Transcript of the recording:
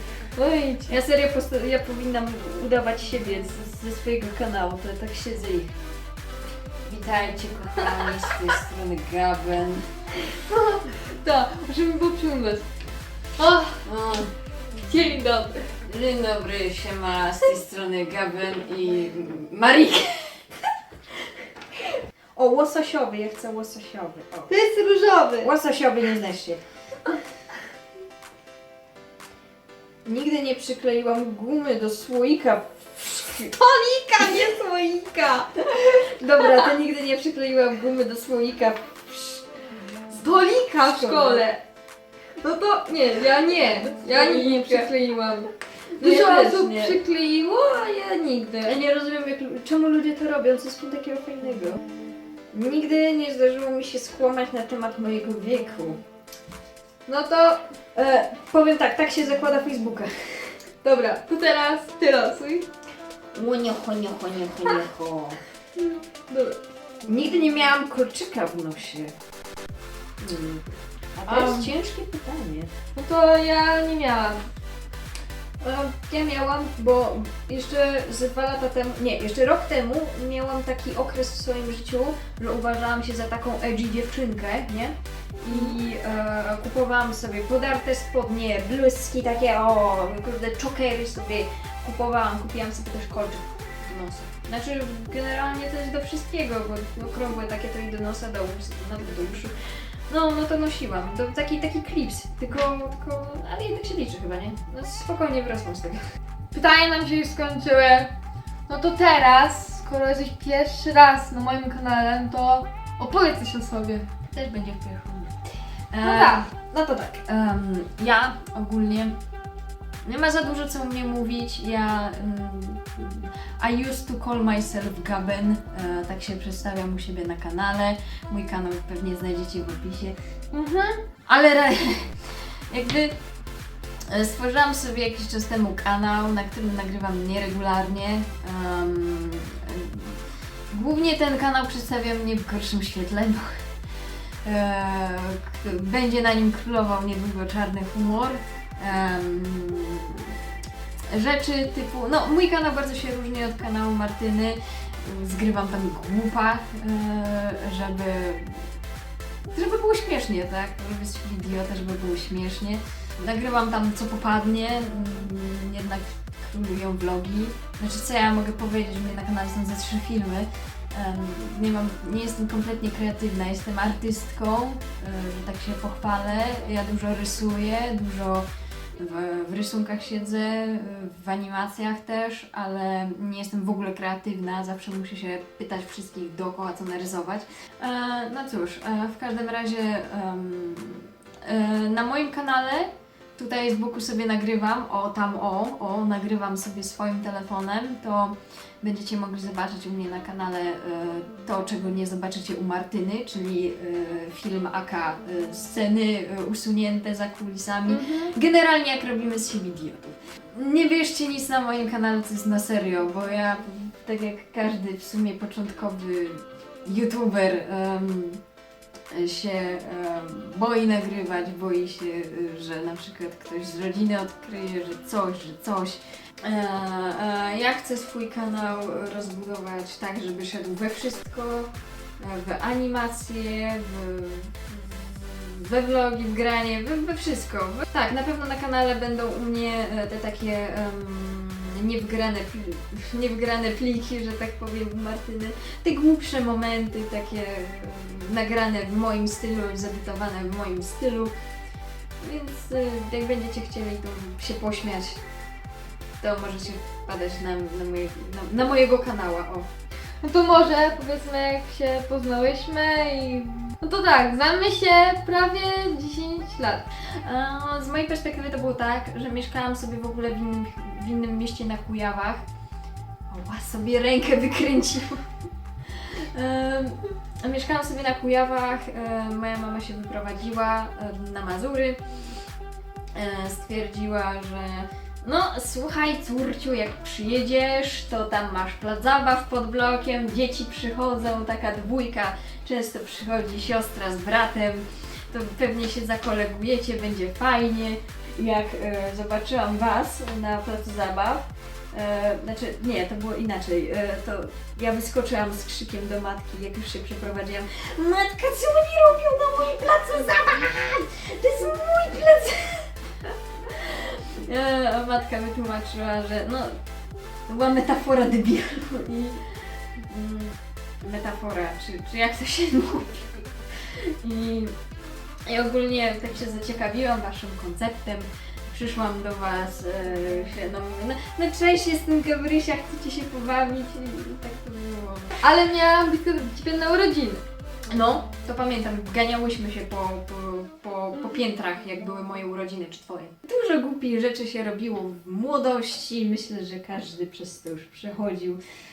No idź. Ja serio, ja powinnam udawać siebie z, ze swojego kanału, to tak siedzę i... Witajcie kochani, z tej strony Gaben. Tak, musimy było przyglądać. O, O, dzień dobry. dzień dobry, siema, z tej strony Gaben i Marik. O, łososiowy, ja chcę łososiowy. O. To jest różowy. Łososiowy nie znasz się. Nigdy nie przykleiłam gumy do słoika. Tolika, nie słoika. Dobra, to nigdy nie przykleiłam gumy do słoika. Stolika w szkole. No to nie, ja nie. Ja nigdy nie Stolika. przykleiłam. No ja Dużo też osób nie. przykleiło, a ja nigdy. Ja nie rozumiem, jak, czemu ludzie to robią, co jest w tym takiego fajnego. Nigdy nie zdarzyło mi się skłamać na temat mojego wieku. No to, E, powiem tak, tak się zakłada Facebooka. dobra, to teraz ty losuj. Łoniocho, niocho, niocho, niocho. Dobra. Nigdy nie miałam kolczyka w nosie. Hmm. A to Um. jest ciężkie pytanie. No to ja nie miałam. E, Ja miałam, bo jeszcze ze dwa lata temu, nie, jeszcze rok temu miałam taki okres w swoim życiu, że uważałam się za taką edgy dziewczynkę, nie? I e, kupowałam sobie podarte spodnie, bluzki takie, o, kurde, chokery sobie kupowałam, kupiłam sobie też kolczyk do nosa. Znaczy, generalnie to jest do wszystkiego, bo okrągłe takie to i do nosa, do ust, nawet do uszu. No, no to nosiłam. To taki, taki klips, tylko, tylko, ale jednak się liczy chyba, nie? No spokojnie wyrosłam z tego. Pytania nam się już skończyły. No to teraz, skoro jesteś pierwszy raz na moim kanale, to opowiedz coś o sobie. Też będzie w pierwszym. No tak. No to tak. em, ja ogólnie nie ma za dużo co u mnie mówić. Ja mm, I used to call myself Gaben. E, tak się przedstawiam u siebie na kanale. Mój kanał pewnie znajdziecie w opisie. Mhm. Ale jakby e, stworzyłam sobie jakiś czas temu kanał, na którym nagrywam nieregularnie. E, głównie ten kanał przedstawia mnie w gorszym świetle, bo e, będzie na nim królował niedługo czarny humor. Em, rzeczy typu, no mój kanał bardzo się różni od kanału Martyny. Zgrywam tam głupa, e, żeby żeby było śmiesznie, tak? Z idiota, żeby było śmiesznie. Nagrywam tam co popadnie, mm, jednak królują vlogi. Znaczy co ja mogę powiedzieć, że mnie na kanale są ze trzy filmy. Nie, mam, nie jestem kompletnie kreatywna, jestem artystką, em, tak się pochwalę. Ja dużo rysuję, dużo w, w rysunkach siedzę, w animacjach też, ale nie jestem w ogóle kreatywna, zawsze muszę się pytać wszystkich dookoła, co narysować. E, no cóż, e, w każdym razie e, na moim kanale tutaj z boku sobie nagrywam, o tam o, o, nagrywam sobie swoim telefonem, to będziecie mogli zobaczyć u mnie na kanale e, to, czego nie zobaczycie u Martyny, czyli e, film AK, e, sceny usunięte za kulisami. Mhm. Generalnie jak robimy z siebie idiotów. Nie wierzcie nic na moim kanale, to jest na serio, bo ja, tak jak każdy w sumie początkowy youtuber, się boi nagrywać, boi się, y, że na przykład ktoś z rodziny odkryje, że coś, że coś. E, ja chcę swój kanał rozbudować tak, żeby szedł we wszystko, w animacje, w, we vlogi, w granie, we, we wszystko. Tak, na pewno na kanale będą u mnie e, te takie em, niewgrane, pli- niewgrane pliki, że tak powiem, Martyny. Te głupsze momenty, takie em, nagrane w moim stylu, zedytowane w moim stylu. Więc e, jak będziecie chcieli się pośmiać, to możecie wpadać na, na, moje, na, na mojego kanała. O. No to może powiedzmy jak się poznałyśmy i... No to tak, znamy się prawie 10 lat. Z mojej perspektywy to było tak, że mieszkałam sobie w ogóle w innym, w innym mieście na Kujawach. Oła, sobie rękę wykręciłam. Em, mieszkałam sobie na Kujawach, moja mama się wyprowadziła na Mazury. Stwierdziła, że no słuchaj córciu, jak przyjedziesz, to tam masz plac zabaw pod blokiem, dzieci przychodzą, taka dwójka, często przychodzi siostra z bratem, to pewnie się zakolegujecie, będzie fajnie. Jak e, zobaczyłam Was na placu zabaw, e, znaczy nie, to było inaczej, e, to ja wyskoczyłam z krzykiem do matki, jak już się przeprowadziłam. Matka, co oni robią na moim placu zabaw? To jest mój plac E, matka wytłumaczyła, że no, to była metafora debilu i mm, metafora, czy, czy jak to się mówi. I, I ogólnie tak się zaciekawiłam waszym konceptem. Przyszłam do was, e, się, no, mówię, no, no cześć, jestem Gabrysia, chcecie się pobawić i tak to było. Ale miałam do ciebie na urodziny. No, to pamiętam, ganiałyśmy się po, po, po, po piętrach, jak były moje urodziny czy twoje. Dużo głupich rzeczy się robiło w młodości, myślę, że każdy przez to już przechodził.